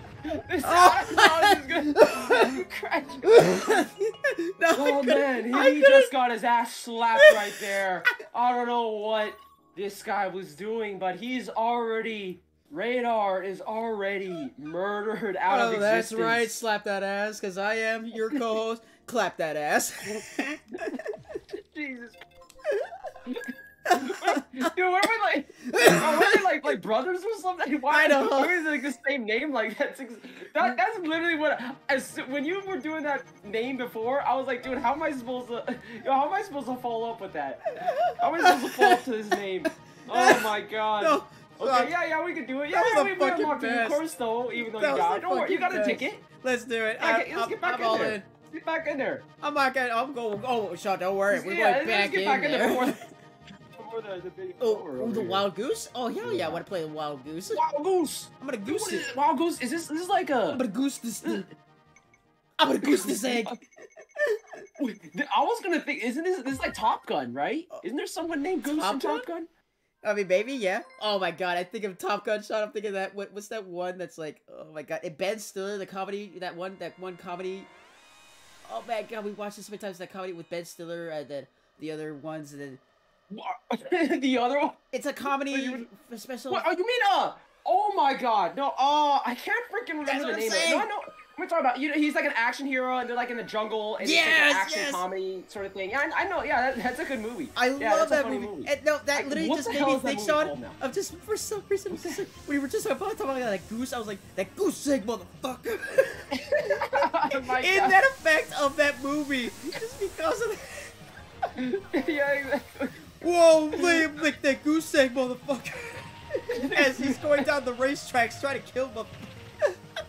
This ass is gonna crash. no, Oh man, he just got his ass slapped right there. I don't know what this guy was doing, but he's already radar is already murdered out of Oh, existence. that's right. Slap that ass, because I am your co-host. Clap that ass. Jesus. Dude, what are we like? Oh, are we like like brothers or something? Why I know. Why is it like the same name? Like that's ex- that, that's literally what. As when you were doing that name before, I was like, dude, how am I supposed to? Yo, how am I supposed to follow up with that? How am I supposed to follow up to this name? Oh my god. no. Okay, yeah, yeah, we could do it. Yeah, That was yeah, we, we unlocked a new course though, even though That you died. Don't worry, you got a ticket. Let's do it. Yeah, I, okay, let's I'm, get back I'm in there. in. Get back in there. I'm not gonna. I'm going. Oh, Sean, don't worry. We're yeah, going let's back get in back in there. before, the, the big Oh, oh, the here. wild goose? Oh hell yeah! I want to play the wild goose. Wild goose. I'm gonna goose what it. Wild goose. Is this this is like I'm gonna goose this thing. I'm gonna goose this egg. Wait, I was gonna think, isn't this this is like Top Gun, right? Uh, Isn't there someone named Goose Top in Top Gun? I mean, maybe, yeah. Oh my god, I think of Top Gun shot. I'm thinking that. What, what's that one that's like? Oh my god, it Ben Stiller, the comedy. That one, that one comedy. Oh my god, we watched this so many times. That comedy with Ben Stiller and then the other ones, and then? the other one? it's a comedy you- special. What? Oh, you mean uh? Oh my God! No, uh, I can't freaking remember the name. Of it. No, know. We're talking about you know he's like an action hero and they're like in the jungle and it's like an action yes. comedy sort of thing. Yeah, I, I know. Yeah, that, that's a good movie. I yeah, love that funny movie. And no, that I- literally just made me think, Sean, of just for some reason, just like, we were just about talking about that goose. I was like, that goose egg, motherfucker. Oh In that effect of that movie, just because of that. yeah, exactly. Whoa, lick, lick that goose egg, motherfucker. As he's going down the racetracks trying to kill my.